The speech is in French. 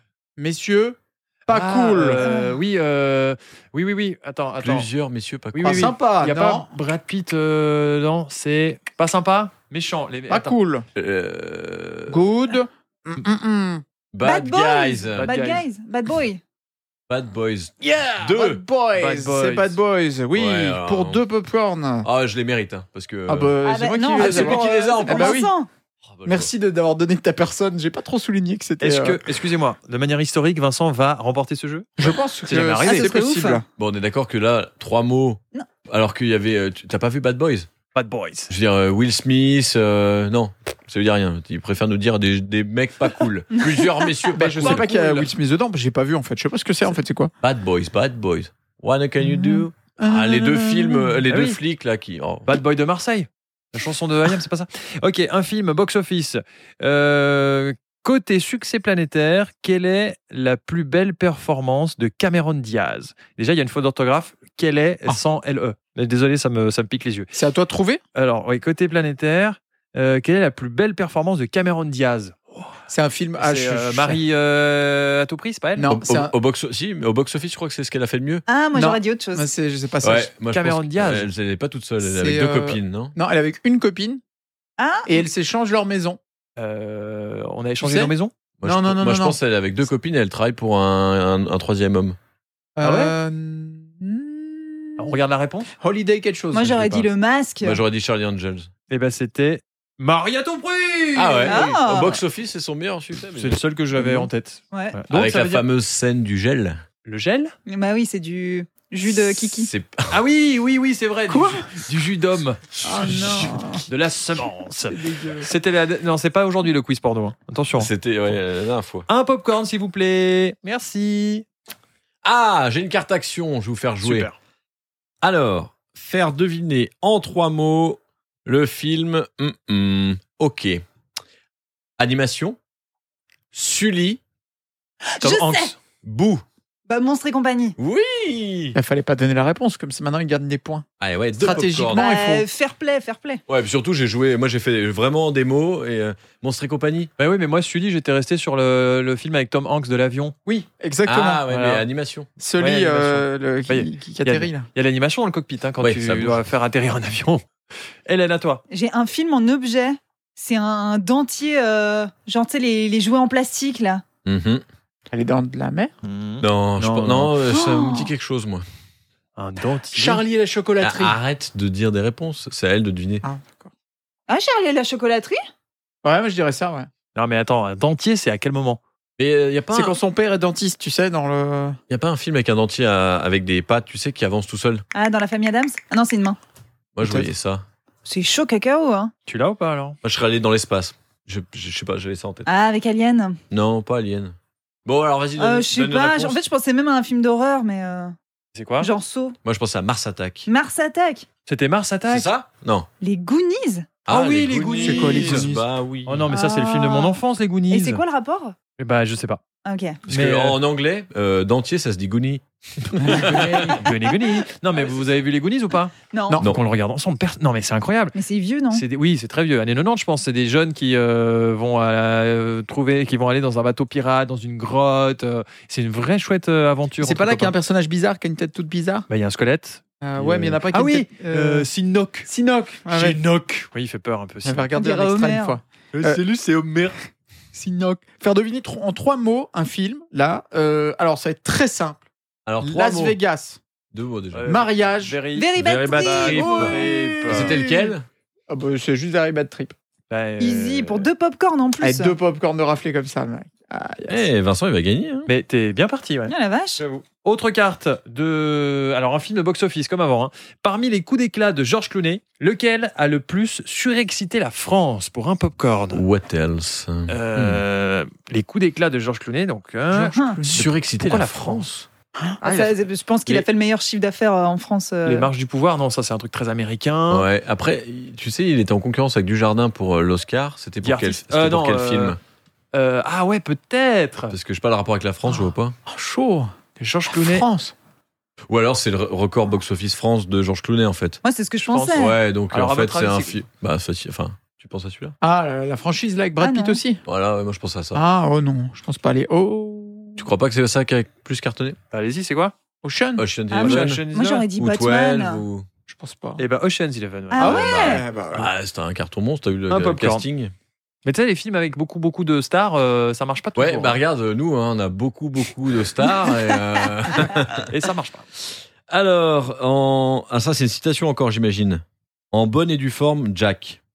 Messieurs. Pas Ah, cool. euh, oui, euh, oui, oui, oui. Attends, attends. Plusieurs messieurs, pas cool. Oui, pas oui, oui. sympa. Il y a Ah, non pas Brad Pitt euh, non, c'est pas sympa, méchant. Les... Pas attends. Euh, cool. Euh, Good. Mm, mm, mm. Bad, Bad Boys. Guys. Bad Bad, Guys. guys. Bad Boy. Bad Boys. Yeah. Deux. Bad boys. Bad Boys. euh, C'est bad boys. Oui. Ouais, alors- Pour deux popcorn. Ah, je les mérite, hein, parce que... Ah bah, Ah c'est bah, moi non, qui ah, vais les c'est avoir. moi qui les ai en Pour Ah bah oui. Vincent. Ah, bah, Merci de- d'avoir donné de ta personne. J'ai pas trop souligné que c'était. Est-ce euh, que, excusez-moi, de manière historique, Vincent va remporter ce jeu je pense que jamais arrivé. Ah, ce c'est serait ouf. possible. Bon, on est d'accord que là, trois mots. Non. Alors qu'il y avait. euh, tu- T'as pas vu Bad Boys Bad Boys. Je veux dire, euh, Will Smith. euh, non, ça veut dire rien. Ils préfèrent nous dire des, des mecs pas cool. Plusieurs messieurs pas Bah, je sais pas qu'il y a Will Smith dedans, mais j'ai pas vu en fait. Je sais pas ce que c'est en fait. C'est quoi Bad Boys, Bad Boys. What can you do ah, Les deux films, euh, les Ah deux oui. flics là qui. oh. Bad Boy de Marseille. La chanson de IAM, c'est pas ça. Ok, un film, box-office. Euh, côté succès planétaire, quelle est la plus belle performance de Cameron Diaz Déjà, il y a une faute d'orthographe. Quelle est sans LE Mais Désolé, ça me, ça me pique les yeux. C'est à toi de trouver. Alors, oui, côté planétaire, euh, quelle est la plus belle performance de Cameron Diaz C'est un film. Ah, C'est, je- euh, je- Marie euh, à tout prix, c'est pas elle Non, au, c'est au- un- au box si, mais au box office, je crois que c'est ce qu'elle a fait de mieux. Ah, moi Non. j'aurais dit autre chose. Ah, c'est- je sais pas ça. Ouais, moi, je Cameron pense que- Diaz. Elle elle est pas toute seule, elle est C'est, avec deux euh, copines, non Non, elle est avec une copine Ah, et elles s'échangent leur maison. Euh, On a Tu échangé sais nos maisons Moi, non, je, non, non, moi, non, je non. pense qu'elle est avec deux copines et elle travaille pour un, un- un troisième homme. Ah ouais Euh, hmm, On regarde la réponse Holiday quelque chose. moi je sais j'aurais pas. dit le masque. Moi, j'aurais dit Charlie Angels. Eh ben, c'était Marie à tout prix Ah ouais. Ah. Au box office, c'est son meilleur succès. mais- C'est le seul que j'avais en tête. Ouais. Ouais. Donc, Avec ça la veut dire- fameuse scène du gel. Le gel Bah oui, c'est du jus de Kiki. C'est Ah oui, oui, oui, c'est vrai. Quoi du, jus- du jus d'homme, Oh non. de la semence. dégueu. C'était la... Non, c'est pas aujourd'hui le quiz porno. hein. Attention. C'était ouais, la dernière fois. Un popcorn, s'il vous plaît. Merci. Ah, j'ai une carte action, je vais vous faire jouer. Super. Alors, faire deviner en trois mots le film. hum, hum. Ok. Animation. Sully. Tom Je Hanks. Boo. Bah, monstre et compagnie. Oui. Il fallait pas donner la réponse, comme c'est maintenant ils gardent des points. Allez, ouais, deux Stratégiquement, popcorn. il Bah, faut. fair play, fair play. Ouais, puis surtout, j'ai joué. Moi, j'ai fait vraiment des mots et euh, Monstre et compagnie. Bah oui, mais moi, celui j'étais resté sur le, le film avec Tom Hanks de l'avion. Oui, exactement. Ah, ouais, Voilà. mais animation. Celui Ouais, euh, le- Ouais, qui, qui y a- atterrit là. Il y a l'animation dans le cockpit hein, quand Ouais, tu ça bouge. dois faire atterrir un avion. Hélène, à toi. J'ai un film en objet. C'est un dentier, euh, genre, tu sais, les, les jouets en plastique, là. Mhm. Elle est dans de la mer. Mmh. Non, je Non, pense- non. non, euh, ça Oh. me dit quelque chose, moi. Un dentier. Charlie et la chocolaterie. Ah, arrête de dire des réponses. C'est à elle de deviner. Ah, d'accord. Ah, Charlie et la chocolaterie Ouais, moi je dirais ça, ouais. Non, mais attends, un dentier, c'est à quel moment Mais il n'y a, pas C'est un- quand son père est dentiste, tu sais, dans le. y a pas un film avec un dentier à- avec des pattes, tu sais, qui avance tout seul Ah, dans la famille Adams Ah non, c'est une main. Moi, je Peut-être. voyais ça. C'est chaud cacao, hein. Tu l'as ou pas alors Moi, je serais allé dans l'espace. Je, je, je sais pas, j'avais ça en tête. Ah, avec Alien. Non, pas Alien. Bon, alors vas-y, donne, Euh, je sais donne une pas. réponse. En fait, je pensais même à un film d'horreur, mais euh, C'est quoi genre saut. Moi, je pensais à Mars Attack. Mars Attack. C'était Mars C'est Attack ça Non. Les Goonies. Ah oui, les Goonies. C'est quoi, les Goonies Bah oui. Oh non, mais ça, c'est le film de mon enfance, les Goonies. Ah. Et c'est quoi le rapport Eh ben, je sais pas. Ah, Ok. Parce Mais, que euh, en anglais, euh, dentier, ça se dit Goonie. Goonies, Goonies. Non, mais vous avez vu les Goonies ou pas Non. Non. Donc on le regarde ensemble. Pers- Non, mais c'est incroyable. Mais c'est vieux, non C'est des- Oui, c'est très vieux, années 90, je pense. C'est des jeunes qui euh, vont à la- euh, trouver, qui vont aller dans un bateau pirate, dans une grotte. euh, C'est une vraie chouette euh, aventure. C'est pas là qu'il y a un Bah, personnage bizarre qui a une tête toute bizarre Il y a un squelette. Euh, Et, Ouais, mais il y en a pas qui Ah a une oui, tête, euh, euh, Sinoc. Sinoc. Ah ouais. Sinoc. Oui, il fait peur un peu. J'avais regardé On un dirait extra une Homer. fois. Euh, C'est lui, c'est Homer. Sinoc. Faire deviner tro- en trois mots un film, là. Euh, alors, ça va être très simple. Alors, trois Las mots. Euh, Vegas, Deux mots déjà. Ouais. mariage. Very Bad Very Bad Trip. Trip. Oh. Et C'était lequel Ah bah, c'est juste Harry Bad Trip. Bah, euh, Easy, pour deux popcorn en plus. Avec deux popcorn de raflés comme ça, le mec. Eh, Vincent, il va gagner. hein. Mais t'es bien parti, ouais. Ah, la vache. Autre carte de. Alors, un film de box-office, comme avant. hein. Parmi les coups d'éclat de Georges Clooney, lequel a le plus surexcité la France pour un popcorn What else Euh, Les coups d'éclat de Georges Clooney, donc. hein. Ah, Surexcité Pourquoi la la France. Hein ça, je pense qu'il Ah, a les- fait le meilleur chiffre d'affaires euh, en France. euh, Les marches du pouvoir, non, ça c'est un truc très américain. Ouais. Après, tu sais, il était en concurrence avec Dujardin pour euh, l'Oscar. C'était The pour quel, Artist. c'était Euh, pour non, quel euh, film Euh, ah ouais, peut-être. Parce que je sais pas le rapport avec la France, je vois pas. Oh, chaud. Georges Clooney. France. Ou alors c'est le re- record box-office France de Georges Clooney en fait. Moi, c'est ce que je, Je pense, pensais. Ouais, donc Alors, en à fait votre c'est avis, un c'est- film. Bah, ça, si- enfin, tu penses à celui-là Ah, la, la franchise là avec Brad Ah, Pitt non. aussi. Voilà, ouais, moi je pense à ça. Ah, oh non, je pense pas aller. Oh. Tu crois pas que c'est ça qui a plus cartonné Bah, Allez-y, c'est quoi Ocean Ocean Ah, Eleven Moi, j'aurais dit ou Batman. 12 ou... Je pense pas. Et bah Ocean's Eleven. ouais. Ah ouais Ouais, bah, Ah, c'était un carton monstre, t'as vu le Un le popcorn. casting Mais tu sais, les films avec beaucoup beaucoup de stars, euh, ça marche pas toujours. Ouais, bah regarde, nous, hein, on a beaucoup, beaucoup de stars. et, euh, hein. Et ça marche pas. Alors, en... ah, ça, c'est une citation encore, j'imagine. En bonne et due forme, Jack.